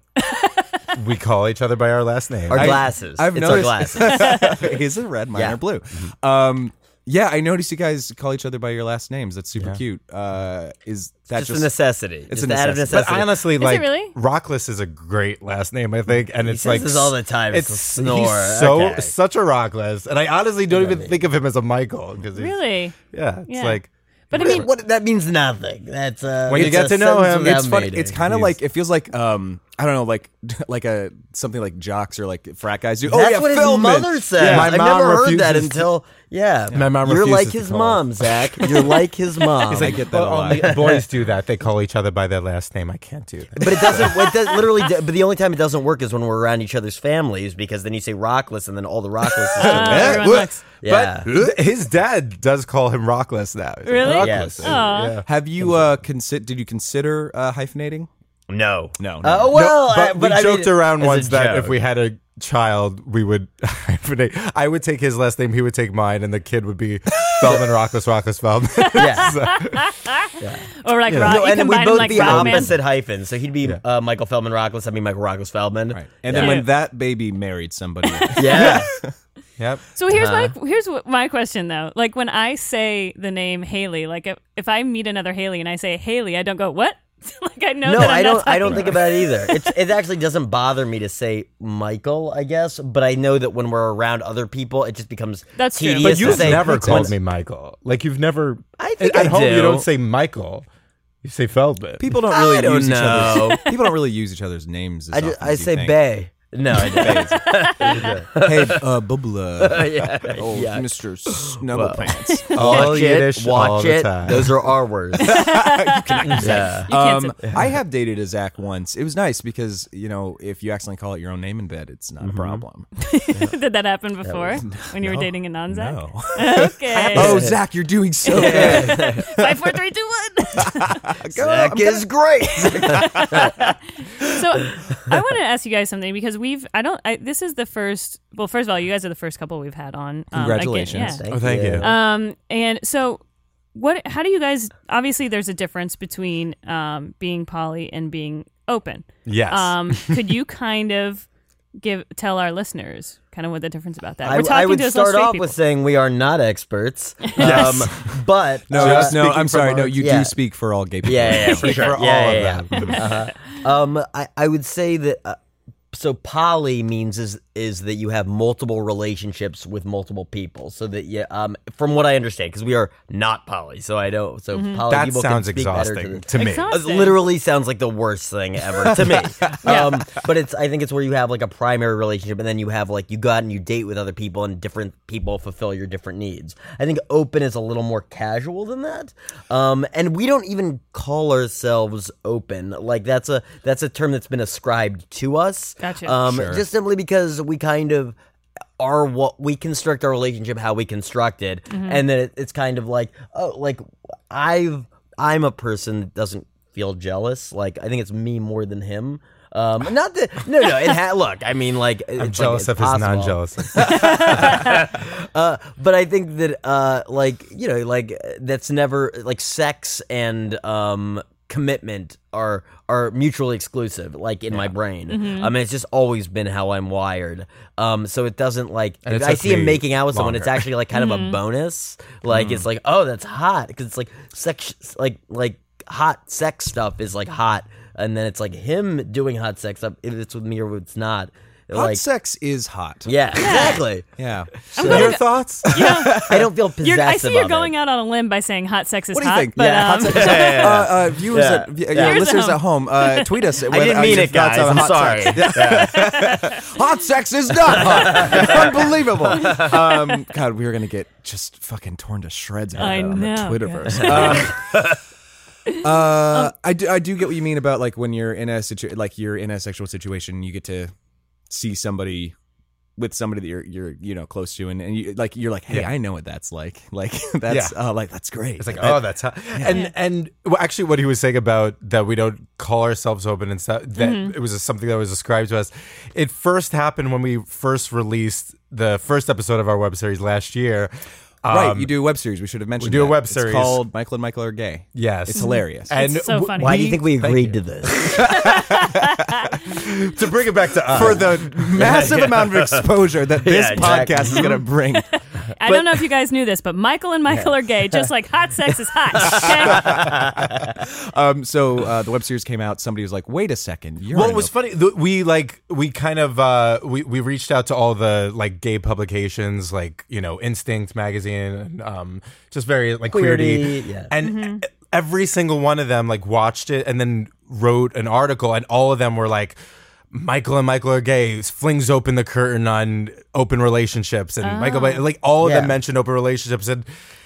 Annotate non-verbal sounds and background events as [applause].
We call each other by our last name. Our I- glasses. I've [laughs] it's our noticed- glasses. His are red, mine Yeah. Mm-hmm. are blue. Um, yeah, I noticed you guys call each other by your last names. That's super cute. Uh, is that Just, just, a necessity. It's Just a out necessity. of but necessity. honestly, it like really? Rockless is a great last name, I think, and He it's says like this all the time. It's, It's a snore. He's so Okay. such a Rockless, and I honestly don't even think of him as a Michael because Really? yeah, it's Yeah. like But I mean, what that means nothing. That's uh, When you it's get a to know sentence him, without it's funny. meaning. It's kind of He's- like it feels like um I don't know like [laughs] like a something like jocks or like frat guys do. oh That's yeah, what his Philman. mother says. Yeah. My I've mom never heard that refuses to- until yeah. My mom You're refuses like to his call mom, Zach. You're like [laughs] his mom. I get that a "Well, lot. only boys do that. They call each other by their last name. I can't do that. but it doesn't. It [laughs] does, literally, do- but the only time it doesn't work is when we're around each other's families because then you say rockless and then all the rockless. [laughs] Uh, everyone looks- Yeah. But his dad does call him Rockless now. He's like, Really? Rockless. Yes. Aw. Yeah. Have you uh consider did you consider uh hyphenating? no. No. no. Oh no. well, No, but, I, but we I joked mean, around as a once that joke. if we had a child, we would [laughs] hyphenate. I would take his last name, he would take mine, and the kid would [laughs] be Feldman, Rockless, Rockless, Feldman. [laughs] Yeah. So- or like Rob, [laughs] No, you and then combine we'd them both like be Rob Man. opposite hyphens. So he'd be uh, Michael Feldman Rockless. I'd be Michael Rockless Feldman. Right. And then Yeah. when that baby married somebody, [laughs] Yeah. [laughs] yep. So here's Uh-huh. my here's what my question though. Like when I say the name Haley, like if, if I meet another Haley and I say Haley, I don't go what? [laughs] like I know. No, that I'm I not don't. I don't talking think about [laughs] it either. It's, it actually doesn't bother me to say Michael, I guess, but I know that when we're around other people, it just becomes That's true. tedious. But But to you've say- never when- called me Michael. Like you've never. I think at I home do. you don't say Michael. You say Feldman. people don't really I don't use each [laughs] know. other's people don't really use each other's names. As I, ju- often I as you say think. Bay. No, I [laughs] didn't. hey, uh, bubbler. [laughs] yeah, Oh, yeah. [laughs] Mr. Snuggle Pants. All Watch Yiddish it. Watch all the it. time. Those are [laughs] our words. [laughs] yeah. You can't Um, I have dated a Zach once. It was nice because, you know, if you accidentally call it your own name in bed, it's not a [laughs] problem. um, say- [laughs] Did that happen before [laughs] when you were dating a [laughs] non-Zach? No. [laughs] Okay. oh, Zach, you're doing so [laughs] good. Five, four, three, two, one. [laughs] Zach is [laughs] great. [laughs] so I want to ask you guys something because we've I don't I, this is the first well first of all you guys are the first couple we've had on um, again, Congratulations. yeah. Oh, thank you. Um, and so what? How do you guys? Obviously, there's a difference between um, being poly and being open. yes. [laughs] Um, could you kind of give tell our listeners kind of what the difference about that? I, We're talking I would to us all start straight off people. with saying we are not experts. Yes. Um, but No, uh, no, I'm sorry. No, you yeah. do speak for all gay people. Yeah, yeah, yeah, for [laughs] For sure. all yeah, of yeah, yeah. them. Um, I, I would say that uh, so poly means is is that you have multiple relationships with multiple people. So that yeah, um, from what I understand, because we are not poly, so I don't. So poly that people sounds can speak better exhausting To to me. the, Exhausting. it literally sounds like the worst thing ever to me. um, but it's I think it's where you have like a primary relationship, and then you have like you go out and you date with other people, and different people fulfill your different needs. I think open is a little more casual than that, um, and we don't even call ourselves open. Like that's a that's a term that's been ascribed to us. Gotcha. Um, Just simply because we kind of are what we construct our relationship how we construct it and then it, it's kind of like oh like i've i'm a person that doesn't feel jealous like i think it's me more than him um not that no no it ha- [laughs] look i mean like I'm jealous of his non-jealous. uh, but I think that uh, like you know like uh, that's never like sex and um, commitment are are mutually exclusive like in my brain. I mean it's just always been how I'm wired. Um, so it doesn't like And if it I took see him me making out with someone it's longer. actually like kind of a bonus. Like it's like oh that's hot because it's like sex like like hot sex stuff is like hot and then it's like him doing hot sex stuff if it's with me or if it's not. Hot like sex is hot. yeah, exactly. Yeah. Your thoughts? I don't feel possessive. You're, I see you're of going it. out on a limb by saying hot sex is What do you hot, think? but [laughs] Yeah, hot um, sex- Uh, uh, viewers, Yeah. At, v- uh, Yeah. Viewers at listeners at home, uh, tweet [laughs] us. whether- uh, your thoughts on hot sex. Hot sex is not [laughs] hot. Unbelievable. Um, God, we were gonna get just fucking torn to shreds out I on the know, Twitterverse. [laughs] Um, uh, I do. I do get what you mean about like when you're in a situ- like you're in a sexual situation, you get to see somebody with somebody that you're you're you know close to, and, and you like you're like, hey, I know what that's like. [laughs] Like that's uh, like that's great. It's like, oh, that's hot. And and well, actually, what he was saying about that we don't call ourselves open and stuff that it was something that was ascribed to us. It first happened when we first released the first episode of our web series last year. right. Um, You do a web series. We should have mentioned. do a that. web It's series. called Michael and Michael are gay. Yes, It's hilarious. And It's [laughs] so w- funny. Why do you think we agreed to this? to bring it back to us for the massive amount of exposure that this Yeah, exactly. podcast is going to bring. I don't know if you guys knew this, but Michael and Michael are gay, just like hot sex is [laughs] hot. Okay? Um, so uh, the web series came out. Somebody was like, "Wait a second, you're Well, an it was op- funny. th- We like we kind of uh, we we reached out to all the like gay publications, like you know Instinct magazine, and um, just very like Queerty, queerty, yeah. and e- every single one of them like watched it and then wrote an article, and all of them were like. Michael and Michael are gay. Flings open the curtain on open relationships, and Michael, like all of Yeah. them mentioned open relationships, and